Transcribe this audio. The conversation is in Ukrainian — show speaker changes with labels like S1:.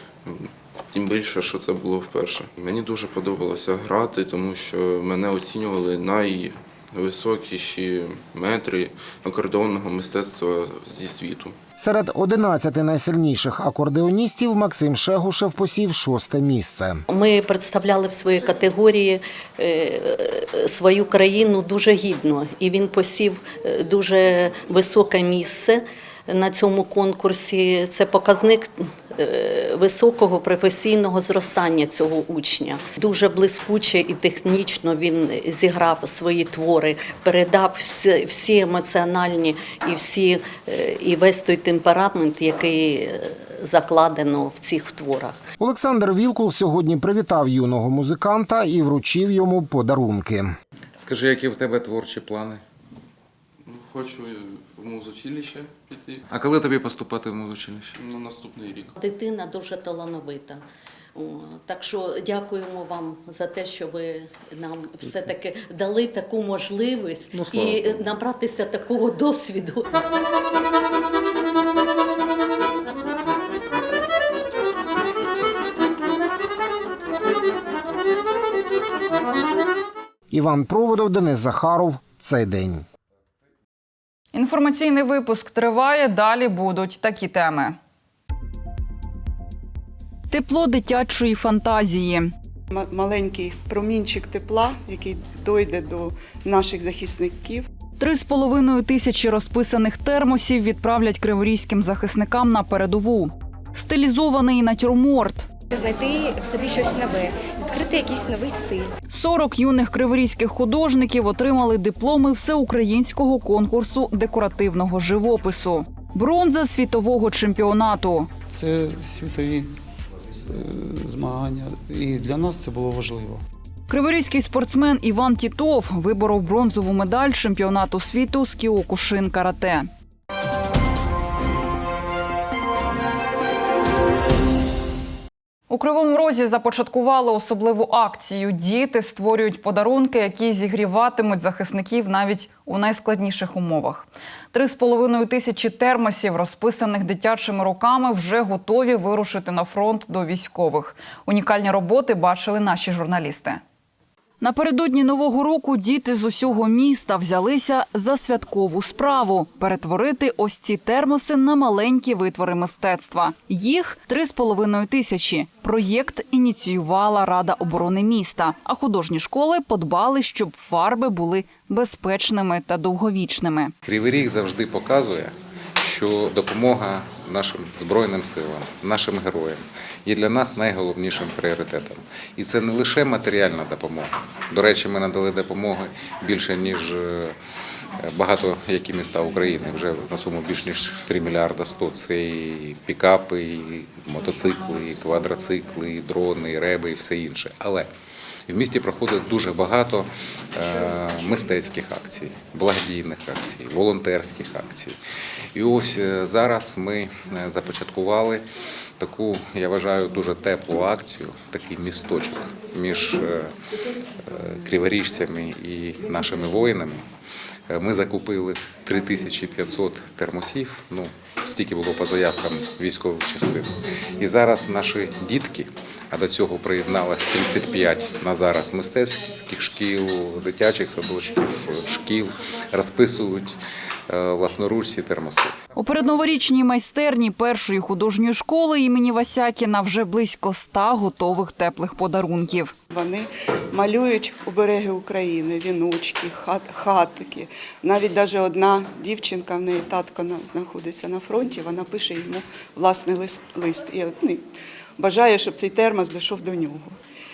S1: Тим більше, що це було вперше. Мені дуже подобалося грати, тому що мене оцінювали найвисокіші метри акордеонного мистецтва зі світу.
S2: Серед 11 найсильніших акордеоністів Максим Шегушев посів шосте місце.
S3: Ми представляли в своїй категорії е, свою країну дуже гідно, і він посів е, дуже високе місце на цьому конкурсі. Це показник високого професійного зростання цього учня. Дуже блискуче і технічно він зіграв свої твори, передав всі, всі емоціональні і всі е, і весь той темперамент, який е, закладено в цих творах.
S2: Олександр Вілкул сьогодні привітав юного музиканта і вручив йому подарунки.
S4: Скажи, які в тебе творчі плани?
S1: Ну, Хочу в музучилище піти
S4: А коли тобі поступати в музучилище?
S1: на наступний рік.
S3: Дитина дуже талановита. Так що дякуємо вам за те, що ви нам все-таки дали таку можливість
S4: Ну,
S3: і
S4: Богу.
S3: набратися такого досвіду.
S2: Іван Проводов, Денис Захаров. Цей день.
S5: Інформаційний випуск триває. Далі будуть такі теми. Тепло дитячої фантазії.
S6: М- маленький промінчик тепла, який дойде до наших захисників.
S5: Три з половиною тисячі розписаних термосів відправлять криворізьким захисникам на передову. Стилізований натюрморт.
S7: знайти в собі щось нове, відкрити якийсь новий стиль.
S5: 40 юних криворізьких художників отримали дипломи всеукраїнського конкурсу декоративного живопису. Бронза світового чемпіонату.
S8: Це світові е, змагання, і для нас це було важливо.
S5: Криворізький спортсмен Іван Тітов виборов бронзову медаль чемпіонату світу з кіокушин карате. У Кривому Розі започаткували особливу акцію. Діти створюють подарунки, які зігріватимуть захисників навіть у найскладніших умовах. Три з половиною тисячі термосів, розписаних дитячими руками, вже готові вирушити на фронт до військових. Унікальні роботи бачили наші журналісти. Напередодні нового року діти з усього міста взялися за святкову справу перетворити ось ці термоси на маленькі витвори мистецтва. Їх три з половиною тисячі. Проєкт ініціювала Рада оборони міста. А художні школи подбали, щоб фарби були безпечними та довговічними.
S4: Кривий Ріг завжди показує, що допомога нашим збройним силам, нашим героям є для нас найголовнішим пріоритетом. І це не лише матеріальна допомога. До речі, ми надали допомоги більше ніж е, багато які міста України. Вже на суму більш ніж 3 мільярда 100. Це і пікапи, і мотоцикли, і квадроцикли, і дрони, і реби, і все інше. Але в місті проходить дуже багато е, мистецьких акцій, благодійних акцій, волонтерських акцій. І ось е, зараз ми започаткували таку, я вважаю, дуже теплу акцію, такий місточок між е, е, криворіжцями і нашими воїнами. Е, Ми закупили 3500 термосів. Ну стільки було по заявкам військових частин. І зараз наші дітки, а до цього приєдналось 35 на зараз мистецьких шкіл, дитячих садочків, шкіл, розписують е, власноруч ці термоси.
S5: У передноворічній майстерні першої художньої школи імені Васякіна вже близько ста готових теплих подарунків.
S6: Вони малюють обереги України, віночки, хат, хатики. Навіть даже одна дівчинка, в неї татко на- знаходиться на фронті, вона пише йому власний лист, лист і ну, бажає, щоб цей термос дійшов до нього.